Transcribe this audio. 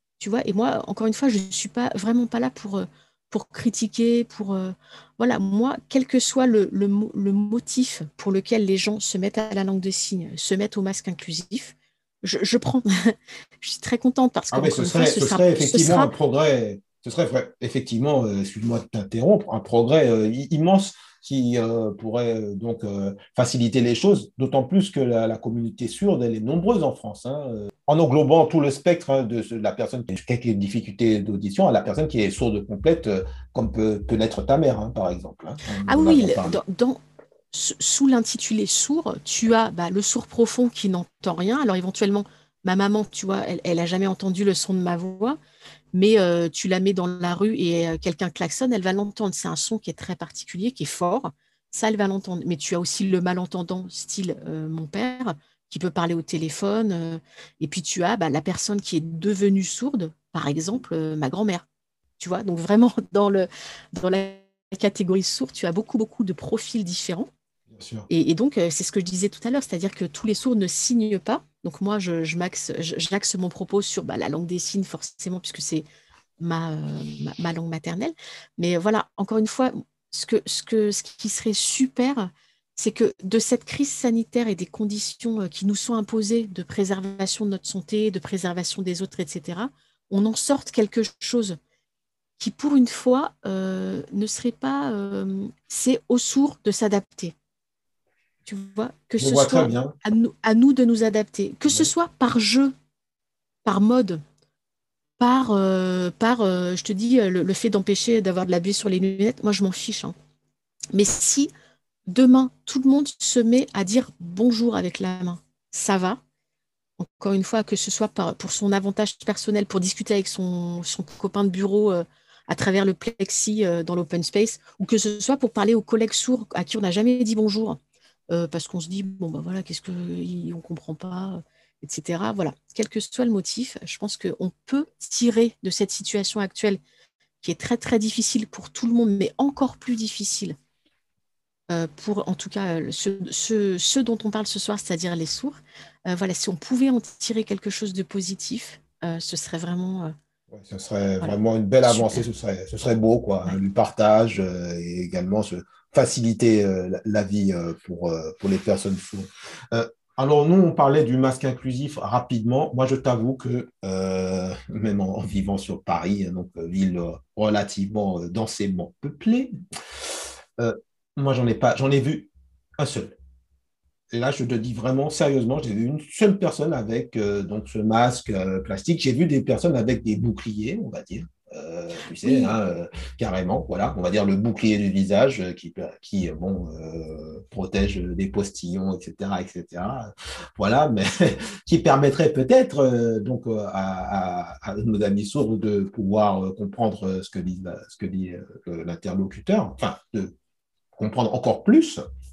Tu vois, et moi, encore une fois, je ne suis pas vraiment pas là pour, euh, critiquer, pour voilà, moi, quel que soit le, le, le, motif pour lequel les gens se mettent à la langue de signes, se mettent au masque inclusif, je, prends. je suis très contente parce que ah ce, serait, effectivement un progrès. Ce serait effectivement, euh, excuse-moi de t'interrompre, un progrès euh, immense qui euh, pourrait donc faciliter les choses, d'autant plus que la, communauté elle est nombreuse en France, hein, en englobant tout le spectre hein, de, la personne qui a quelques difficultés d'audition à la personne qui est sourde complète, comme peut, l'être ta mère, hein, par exemple. ah oui, dans, sous l'intitulé sourd, tu as bah, le sourd profond qui n'entend rien. Alors éventuellement, ma maman, tu vois, elle, n'a jamais entendu le son de ma voix, mais euh, tu la mets dans la rue et euh, quelqu'un klaxonne, elle va l'entendre. C'est un son qui est très particulier, qui est fort. Ça, elle va l'entendre. Mais tu as aussi le malentendant, style euh, mon père, qui peut parler au téléphone. et puis tu as bah, la personne qui est devenue sourde, par exemple, ma grand-mère. Tu vois, donc vraiment dans, le, dans la catégorie sourde, tu as beaucoup, beaucoup de profils différents. Et, donc, euh, c'est ce que je disais tout à l'heure, c'est-à-dire que tous les sourds ne signent pas. Donc moi, je, j'axe mon propos sur bah, la langue des signes, forcément, puisque c'est ma, ma, langue maternelle. Mais voilà, encore une fois, ce, qui serait super, c'est que de cette crise sanitaire et des conditions euh, qui nous sont imposées de préservation de notre santé, de préservation des autres, etc., on en sorte quelque chose qui, pour une fois, euh, ne serait pas... c'est aux sourds de s'adapter. Tu vois, que ce soit à nous, à nous, de nous adapter, que ce soit par jeu, par mode, par, euh, par euh, je te dis, le, fait d'empêcher d'avoir de la buée sur les lunettes, moi je m'en fiche. Hein. Mais si demain tout le monde se met à dire bonjour avec la main, ça va. Encore une fois, que ce soit pour son avantage personnel, pour discuter avec son, son copain de bureau euh, à travers le plexi dans l'open space, ou que ce soit pour parler aux collègues sourds à qui on n'a jamais dit bonjour euh, parce qu'on se dit, bon, ben voilà, qu'est-ce qu'on ne comprend pas, etc. Voilà, quel que soit le motif, je pense qu'on peut tirer de cette situation actuelle qui est très, très difficile pour tout le monde, mais encore plus difficile euh, pour, en tout cas, ceux, dont on parle ce soir, c'est-à-dire les sourds. Euh, voilà, si on pouvait en tirer quelque chose de positif, ce serait vraiment ce serait vraiment une belle avancée, ce serait, ce serait beau, quoi. Le partage et également se faciliter la, vie pour, pour les personnes sourdes. Alors, nous, on parlait du masque inclusif rapidement. Moi, je t'avoue que, euh, même en, vivant sur Paris, donc euh, ville relativement euh, densément peuplée, moi, j'en ai pas, j'en ai vu un seul. Là, je te dis vraiment sérieusement, j'ai vu une seule personne avec donc ce masque plastique. J'ai vu des personnes avec des boucliers, on va dire. Euh, tu sais, hein, euh, carrément, voilà, on va dire le bouclier du visage euh, qui, qui bon, protège des postillons, etc., etc. Voilà, mais qui permettrait peut-être donc à, nos amis sourds de pouvoir comprendre ce que dit, ce que dit l'interlocuteur, enfin, de comprendre encore plus